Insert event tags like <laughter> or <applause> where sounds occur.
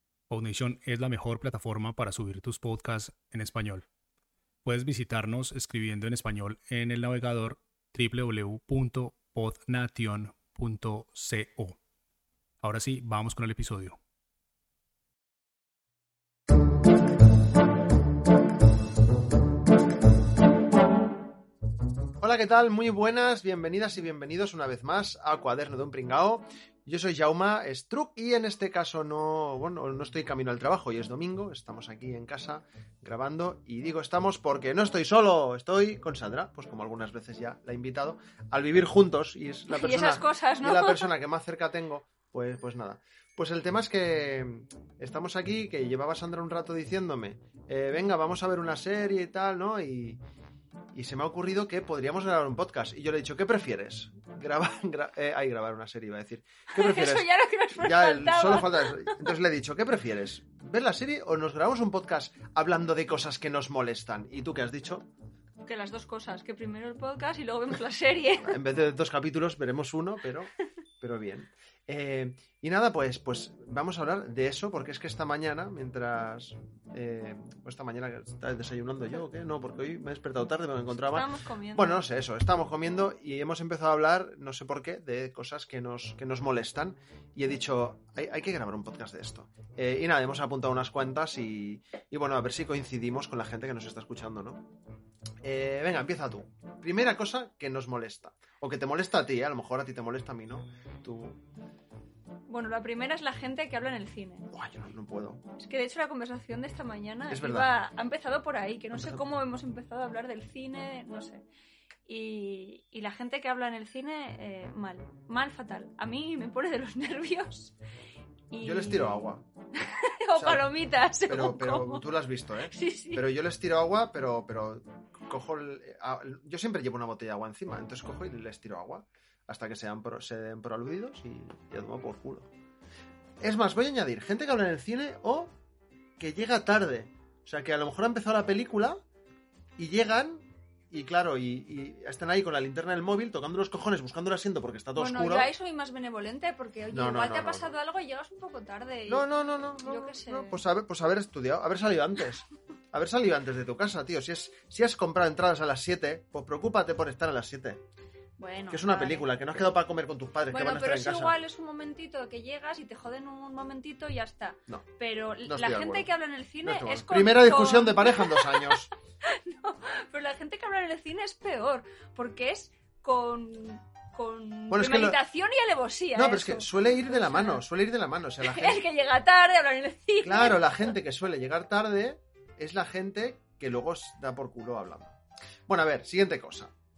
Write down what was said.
PodNation es la mejor plataforma para subir tus podcasts en español. Puedes visitarnos escribiendo en español en el navegador www.podnation.co. Ahora sí, vamos con el episodio. Hola, ¿qué tal? Muy buenas, bienvenidas y bienvenidos una vez más a Cuaderno de un Pringao. Yo soy Jauma Struck y en este caso no, bueno, no estoy camino al trabajo, y es domingo, estamos aquí en casa grabando y digo estamos porque no estoy solo, estoy con Sandra, pues como algunas veces ya la he invitado, al vivir juntos y es la <laughs> Y persona, esas cosas, ¿no? y <laughs> la persona que más cerca tengo, pues, pues nada. Pues el tema es que estamos aquí, que llevaba Sandra un rato diciéndome, eh, venga, vamos a ver una serie y tal, ¿no? Y, y se me ha ocurrido que podríamos grabar un podcast. Y yo le he dicho, ¿qué prefieres? Grabar, <laughs> gra- eh, ay, grabar una serie, iba a decir. ¿Qué prefieres? <laughs> Eso ya lo que nos Ya, el- faltaba. solo falta eso. Entonces le he dicho, ¿qué prefieres? ¿Ver la serie o nos grabamos un podcast hablando de cosas que nos molestan? ¿Y tú qué has dicho? Que las dos cosas, que primero el podcast y luego vemos <laughs> la serie. En vez de dos capítulos, veremos uno, pero, pero bien. Eh, y nada, pues, pues vamos a hablar de eso, porque es que esta mañana, mientras. eh, o esta mañana que estaba desayunando yo, ¿o qué? No, porque hoy me he despertado tarde, me lo encontraba. Estábamos comiendo. Bueno, no sé, eso, estamos comiendo y hemos empezado a hablar, no sé por qué, de cosas que nos, que nos molestan y he dicho, hay, hay que grabar un podcast de esto. Eh, y nada, hemos apuntado unas cuantas y, y bueno, a ver si coincidimos con la gente que nos está escuchando, ¿no? Eh, venga, empieza tú. Primera cosa que nos molesta, o que te molesta a ti, ¿eh? a lo mejor a ti te molesta, a mí no. Tú, Bueno, la primera es la gente que habla en el cine. Buah, yo no, no puedo. Es que de hecho la conversación de esta mañana Es iba- verdad. ha empezado por ahí, que no sé Empezado. cómo hemos empezado a hablar del cine, no sé. Y, y la gente que habla en el cine, eh, mal, mal, fatal. A mí me pone de los <laughs> nervios. Y... Yo les tiro agua, <laughs> o o sea, palomitas. <laughs> pero, según pero cómo. tú lo has visto, ¿eh? Sí, sí. Pero yo les tiro agua, pero, pero cojo el- a- yo siempre llevo una botella de agua encima, entonces cojo y les tiro agua hasta que sean por- se den por aludidos y ya tomo por culo. Es más, voy a añadir gente que habla en el cine o que llega tarde. O sea, que a lo mejor ha empezado la película y llegan y claro, y, y están ahí con la linterna del móvil tocando los cojones, buscando el asiento porque está todo bueno, oscuro. yo ahí soy más benevolente porque oye, No, no, igual no, te ha no, pasado no. algo y llegas un poco tarde. y- No, no, no, no. Yo no, qué sé. no, pues, haber, pues haber estudiado, haber salido antes. Haber salido antes de tu casa, tío. Si, es, si has comprado entradas a las 7, pues preocúpate por estar a las 7. Bueno, que es una vale. película, que no has quedado para comer con tus padres, que Bueno, van a pero estar en eso casa. igual es un momentito que llegas y te joden un momentito y ya está. No. Pero estoy la de gente acuerdo. que habla en el No cine estuvo es mal. con- Primera con- discusión de pareja en <laughs> dos años. Pero la gente que habla en el cine es peor, porque es con con Bueno, es que lo- premeditación y alevosía. No, pero es eso. que suele ir de la mano, O suele ir de la mano. O sea, <laughs> la sea, el gente, que llega tarde habla en el cine. claro, la gente que suele llegar tarde es la gente que luego os da por culo hablando. Bueno, a ver, siguiente cosa.